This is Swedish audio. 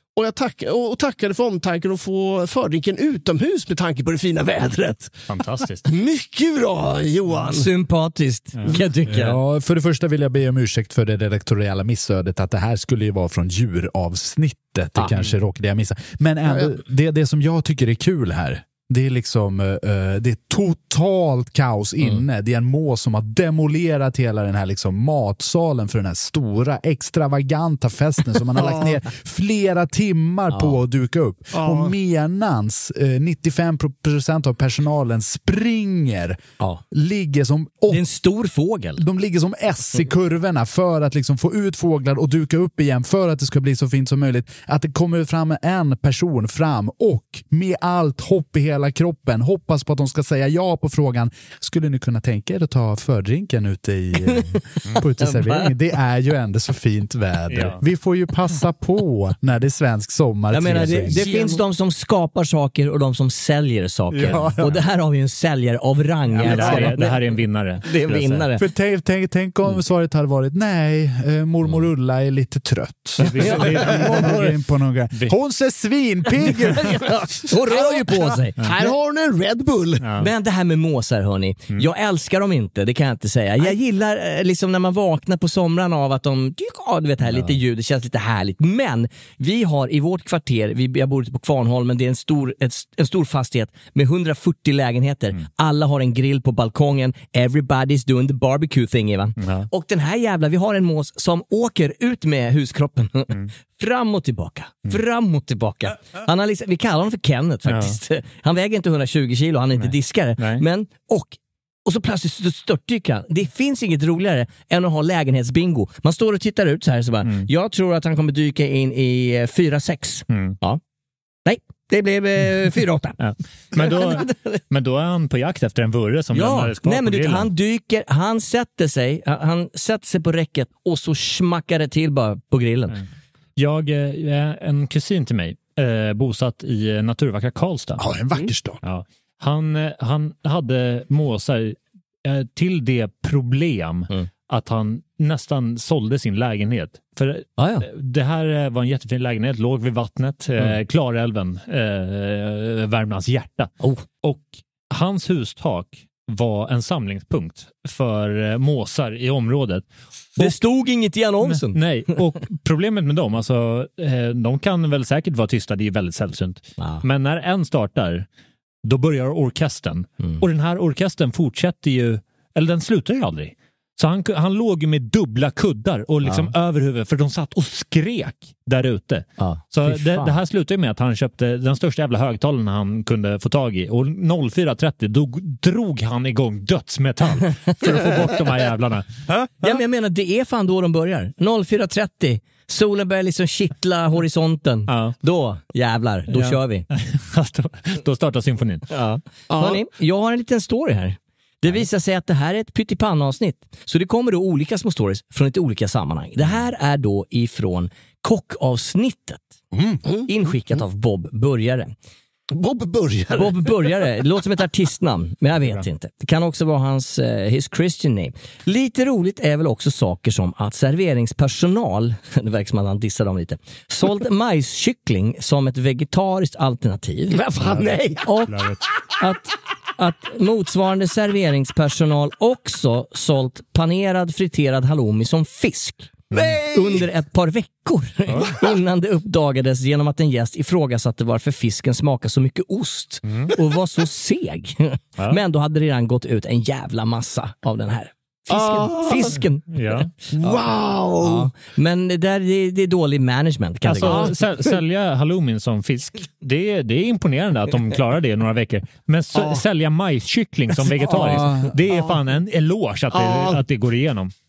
Och jag tack, och och tackade för omtanken att få fördrinken utomhus med tanke på det fina vädret. Fantastiskt. Mycket bra Johan! Sympatiskt, kan jag tycka. Ja, för det första vill jag be om ursäkt för det redaktoriella missödet att det här skulle ju vara från djuravsnittet. Ah. Det kanske Mm. råkade jag missa. Men ändå, det, det som jag tycker är kul här, det är liksom eh, eh, det är totalt kaos Mm. inne. Det är en mås som har demolerat hela den här liksom matsalen för den här stora extravaganta festen som man har lagt ner flera timmar på att duka upp. Och menans eh, 95% av personalen springer, Ja. ligger som Det är en stor fågel. de ligger som S i kurvorna för att liksom få ut fåglar och duka upp igen för att det ska bli så fint som möjligt. Att det kommer fram en person fram och med allt hopp i hela kroppen hoppas på att de ska säga ja på frågan. Skulle ni kunna tänka er att ta fördrinken ute i, eh, på uteserveringen? Det är ju ändå så fint väder. Ja. Vi får ju passa på när det är svensk sommar. Jag menar, till det, sig. det finns de som skapar saker och de som säljer saker. Ja, ja. Och det här har vi ju en säljare av rang. Ja, men det, här är, det Nej, här är en vinnare. det skulle är en jag säga. vinnare. För tänk, tänk, tänk Mm. om svaret hade varit nej, eh, mormor Ulla är lite trött. Vi- vi- Hon går in på någon grej. Hon ser svinpigg ut! Hon rör ju på sig. Här har hon en Red Bull. Men det här med måsar hörni, jag älskar dem inte, det kan jag inte säga. Jag gillar eh, liksom när man vaknar på somrarna av att de, ja, du vet här lite ljud, det känns lite härligt. Men vi har i vårt kvarter, vi, jag bor ute på Kvarnholmen, det är en stor, ett, en stor fastighet med 140 lägenheter. Alla har en grill på balkongen, everybody's doing the barbecue thing. Va? Och den här jävla, vi har en mås som åker ut med huskroppen. Mm. Fram och tillbaka, fram och tillbaka. Han har liksom, vi kallar honom för Kenneth faktiskt. Han väger inte 120 kilo, han är inte diskare. Men, och, och så plötsligt så störtdyker han. Det finns inget roligare än att ha lägenhetsbingo. Man står och tittar ut så här, så bara, Mm. jag tror att han kommer dyka in i eh, 4-6. Mm. Ja. Nej, det blev eh, 4-8. Men då, men då är han på jakt efter en vurre som lämnades kvar nej, men på du, grillen. han dyker, han sätter sig han- han sätter sig på räcket och så smackar det till bara på grillen. Jag, eh, en kusin till mig, eh, bosatt i eh, naturvackra Karlstad. Ja, en vacker stad. Ja. Han, eh, han hade måsar eh, till det problem Mm. att han nästan sålde sin lägenhet. För Ah, ja. eh, det här eh, var en jättefin lägenhet, låg vid vattnet, eh, Mm. Klarälven, eh, Värmlands hjärta. Oh. Och hans hustak var en samlingspunkt för eh, måsar i området. Det stod inget i annonsen. Nej, och problemet med dem, alltså, eh, de kan väl säkert vara tysta, det är väldigt sällsynt. Ja. Men när en startar, då börjar orkestern. Mm. Och den här orkestern fortsätter ju, eller den slutar ju aldrig. Så han, han låg ju med dubbla kuddar och liksom över huvudet, för de satt och skrek där ute. Ja, Så fy det, fan. det här slutade ju med att han köpte den största jävla högtalaren han kunde få tag i. Och 04.30 dog, drog han igång dödsmetall för att få bort de här jävlarna. Ja, men jag menar, det är fan då de börjar. 04.30, solen börjar liksom kittla horisonten. Ja. Då jävlar, då Ja. kör vi. då, då startar symfonin. Ja. Hörrni, jag har en liten story här. Det visar sig att det här är ett pyttipanna-avsnitt. Så det kommer då olika små stories från lite olika sammanhang. Det här är då ifrån kockavsnittet. Mm. Inskickat av Bob Börjare. Mm. Bob börjar. Bob Börjare, det låter som ett artistnamn, men jag vet inte. Det kan också vara hans eh, his Christian name. Lite roligt är väl också saker som att serveringspersonal, det verkar som att han dissar dem lite, sålt majskyckling som ett vegetariskt alternativ. Men fan, nej. Och att, att motsvarande serveringspersonal också sålt panerad friterad halloumi som fisk. Under ett par veckor innan det uppdagades genom att en gäst ifrågasatte varför fisken smakar så mycket ost Mm. och var så seg. Men då hade det redan gått ut en jävla massa av den här. Fisken. fisken. Ah! Ja. Wow! Ja. Men det, där, det, det är dålig management. Kan jag Alltså, tycka. säl- sälja halloumin som fisk, det är, det är imponerande att de klarar det i några veckor. Men s- sälja majskyckling som vegetariskt, det är fan en eloge att det, att det går igenom.